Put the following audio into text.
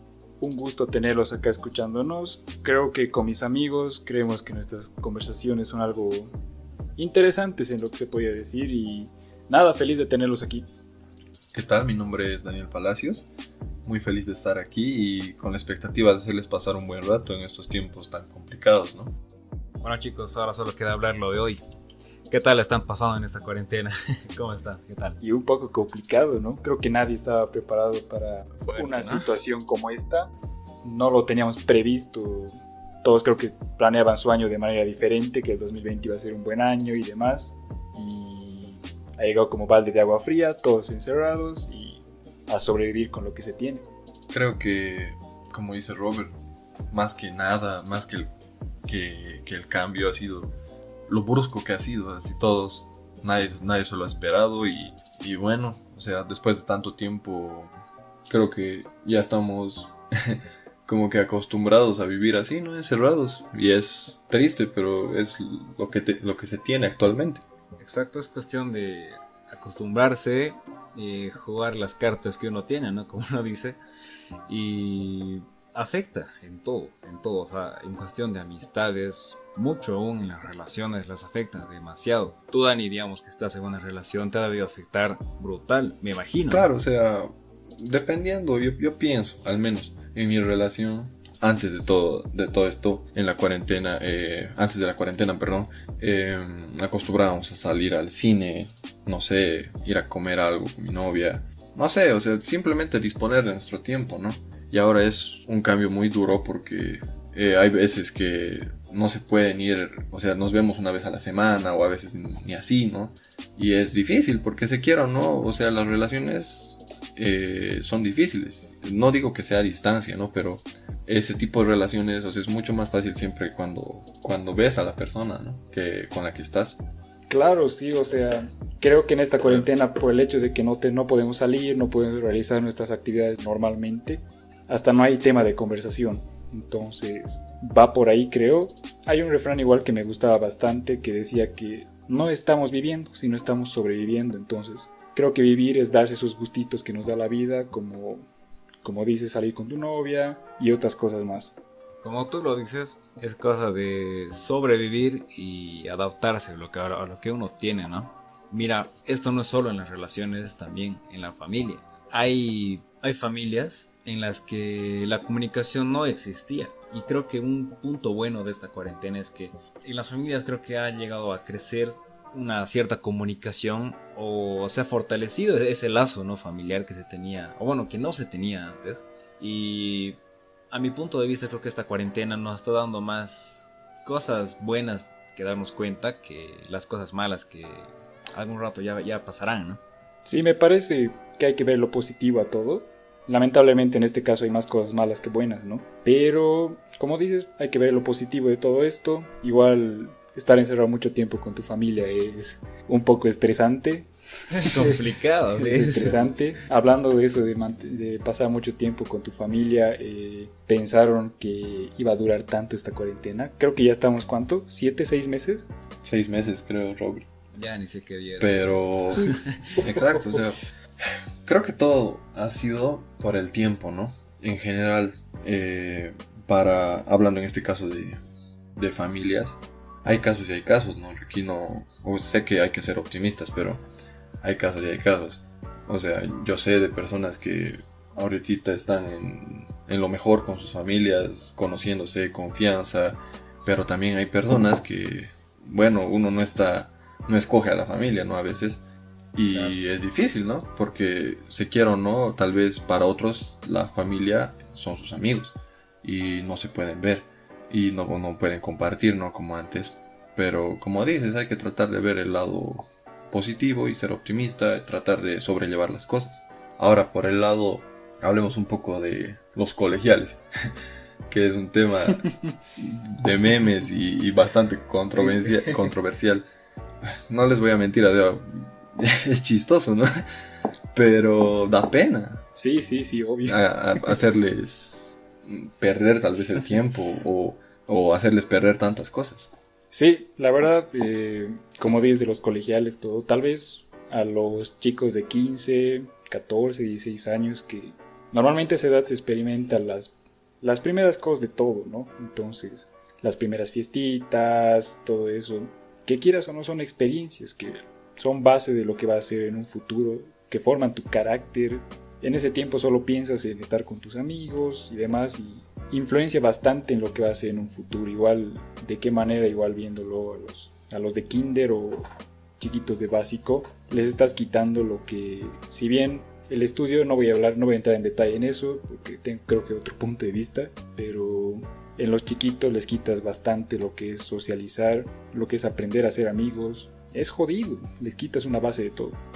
Un gusto tenerlos acá escuchándonos. Creo que con mis amigos creemos que nuestras conversaciones son algo interesantes en lo que se podía decir y nada, feliz de tenerlos aquí. ¿Qué tal? Mi nombre es Daniel Palacios muy feliz de estar aquí y con la expectativa de hacerles pasar un buen rato en estos tiempos tan complicados, ¿no? Bueno chicos, ahora solo queda hablar lo de hoy. ¿Qué tal están pasando en esta cuarentena? ¿Cómo están? ¿Qué tal? Y un poco complicado, ¿no? Creo que nadie estaba preparado para una situación como esta. No lo teníamos previsto. Todos creo que planeaban su año de manera diferente, que el 2020 iba a ser un buen año y demás. Y ha llegado como balde de agua fría, todos encerrados y a sobrevivir con lo que se tiene. Creo que, como dice Robert, más que nada, más que el, que, el cambio ha sido lo brusco que ha sido, así todos, nadie, nadie se lo ha esperado y, y bueno, o sea, después de tanto tiempo, creo que ya estamos como que acostumbrados a vivir así, ¿no? Encerrados. Y es triste, pero es lo que, lo que se tiene actualmente. Exacto, es cuestión de acostumbrarse jugar las cartas que uno tiene, ¿no? Como uno dice. Y afecta en todo, en todo. O sea, en cuestión de amistades, mucho aún en las relaciones las afecta demasiado. Tú, Dani, digamos que estás en una relación, te ha debido afectar brutal, me imagino. Claro, o sea, dependiendo, yo, yo pienso, al menos, en mi relación, antes de todo, de todo esto, en la cuarentena, eh, antes de la cuarentena, perdón, eh, acostumbrábamos a salir al cine, no sé, ir a comer algo con mi novia, no sé, o sea, simplemente disponer de nuestro tiempo, ¿no? Y ahora es un cambio muy duro porque eh, hay veces que no se pueden ir, o sea, nos vemos una vez a la semana o a veces ni así, ¿no? Y es difícil porque se quiera no, o sea, las relaciones eh, son difíciles. No digo que sea a distancia, ¿no? Pero ese tipo de relaciones, o sea, es mucho más fácil siempre cuando, cuando ves a la persona, ¿no? Que con la que estás. Claro, sí, o sea, creo que en esta cuarentena, por el hecho de que no, te, no podemos salir, no podemos realizar nuestras actividades normalmente, hasta no hay tema de conversación. Entonces, va por ahí, creo. Hay un refrán igual que me gustaba bastante que decía que no estamos viviendo, sino estamos sobreviviendo. Entonces, creo que vivir es darse esos gustitos que nos da la vida, como, como dices, salir con tu novia y otras cosas más como tú lo dices, es cosa de sobrevivir y adaptarse a lo que, a lo que uno tiene, ¿no? Mira, esto no es solo en las relaciones, es también en la familia. Hay, hay familias en las que la comunicación no existía. Y creo que un punto bueno de esta cuarentena es que en las familias creo que ha llegado a crecer una cierta comunicación o se ha fortalecido ese lazo no familiar que se tenía, o bueno, que no se tenía antes. Y a mi punto de vista creo que esta cuarentena nos está dando más cosas buenas que darnos cuenta que las cosas malas que algún rato ya, ya pasarán, ¿no? Sí, me parece que hay que ver lo positivo a todo. Lamentablemente en este caso hay más cosas malas que buenas, ¿no? Pero, como dices, hay que ver lo positivo de todo esto. Igual estar encerrado mucho tiempo con tu familia es un poco estresante, es complicado, es interesante. Hablando de eso, de, pasar mucho tiempo con tu familia, eh, pensaron que iba a durar tanto esta cuarentena. Creo que ya estamos, ¿cuánto? ¿Siete, seis meses? Seis meses, creo, Robert. Ya ni sé qué día. Pero, exacto, o sea, creo que todo ha sido por el tiempo, ¿no? En general, eh, para, hablando en este caso de, de familias, hay casos y hay casos, ¿no? Aquí no, sé que hay que ser optimistas, pero hay casos y hay casos. O sea, yo sé de personas que ahorita están en, en lo mejor con sus familias, conociéndose, confianza, pero también hay personas que, bueno, uno no está, no escoge a la familia, ¿no? A veces. Y es difícil, ¿no? Porque se quiera o no, tal vez para otros la familia son sus amigos y no se pueden ver y no, no pueden compartir, ¿no? Como antes. Pero como dices, hay que tratar de ver el lado positivo y ser optimista, tratar de sobrellevar las cosas. Ahora, por el lado, hablemos un poco de los colegiales, que es un tema de memes y, bastante controversial. No les voy a mentir, es chistoso, ¿no? Pero da pena. Sí, sí, sí, obvio. A, hacerles perder tal vez el tiempo o, o, hacerles perder tantas cosas. Sí, la verdad, eh, como dices de los colegiales, todo, tal vez a los chicos de 15, 14, 16 años que normalmente a esa edad se experimentan las, las primeras cosas de todo, ¿no? Entonces, las primeras fiestitas, todo eso, que quieras o no son experiencias que son base de lo que va a ser en un futuro, que forman tu carácter. En ese tiempo solo piensas en estar con tus amigos y demás y influencia bastante en lo que va a ser en un futuro. Igual, de qué manera, igual viéndolo a los, a los de kinder o chiquitos de básico, les estás quitando lo que, si bien el estudio no voy a hablar, no voy a entrar en detalle en eso, porque tengo creo que otro punto de vista, pero en los chiquitos les quitas bastante lo que es socializar, lo que es aprender a ser amigos. Es jodido, les quitas una base de todo.